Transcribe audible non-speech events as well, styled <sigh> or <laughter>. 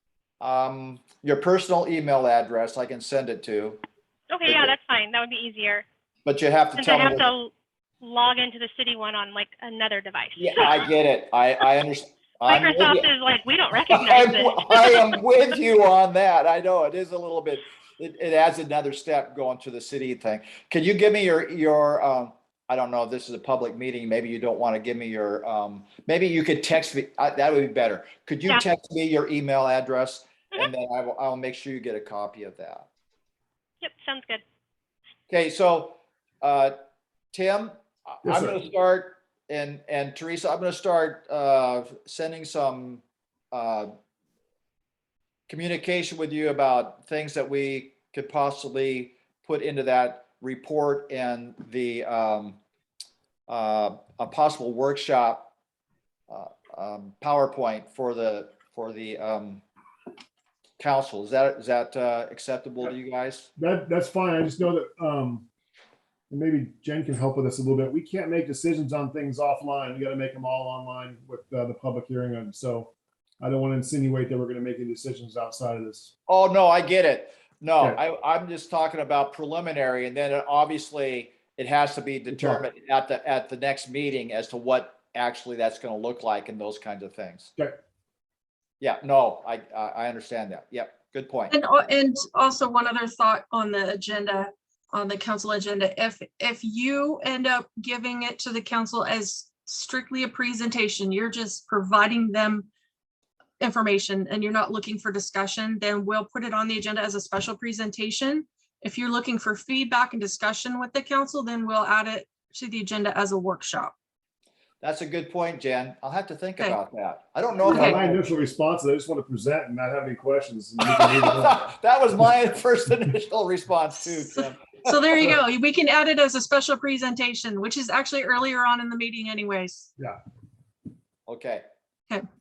um, your personal email address, I can send it to, Okay, yeah, that's fine. That would be easier. but you have to Since tell I me. have what- to log into the city one on like another device. <laughs> Yeah, I get it. I, I understand. Microsoft is like, <laughs> we don't recognize I'm- it. I am with you on that. I know it is a little bit, it, it adds another step going to the city thing. Can you give me your, your, um, I don't know if this is a public meeting, maybe you don't want to give me your, um, maybe you could text me, uh, that would be better. Could you Yeah. Mm-hmm. text me your email address? And then I will, I'll make sure you get a copy of that. <laughs> Yep, sounds good. Okay, so, uh, Tim, I- Yes, I'm sir. gonna start, and, and Teresa, I'm gonna start, uh, sending some, uh, communication with you about things that we could possibly put into that report and the, um, uh, a possible workshop, uh, um, PowerPoint for the, for the, um, council. Is that, is that, uh, acceptable to you guys? That, that's fine. I just know that, um, and maybe Jen can help with us a little bit. We can't make decisions on things offline. We gotta make them all online with uh, the public hearing on, so I don't want to insinuate that we're gonna make any decisions outside of this. Oh, no, I get it. No, Okay. I, I'm just talking about preliminary and then it- obviously it has to be determined at the, at the next meeting as to what actually that's gonna look like and those kinds of things. Okay. Yeah, no, I, I, I understand that. Yep, good point. And, al- and also one other thought on the agenda, on the council agenda, if, if you end up giving it to the council as strictly a presentation, you're just providing them information and you're not looking for discussion, then we'll put it on the agenda as a special presentation. If you're looking for feedback and discussion with the council, then we'll add it to the agenda as a workshop. That's a good point, Jen. I'll have to think Okay. about that. I don't know. if My I- initial response is I just want to present and not have any questions. and we can move on. <laughs> That was my <laughs> first initial response too, Tim. So there you go. We can add it as a special presentation, which is actually earlier on in the meeting anyways. Okay. Okay.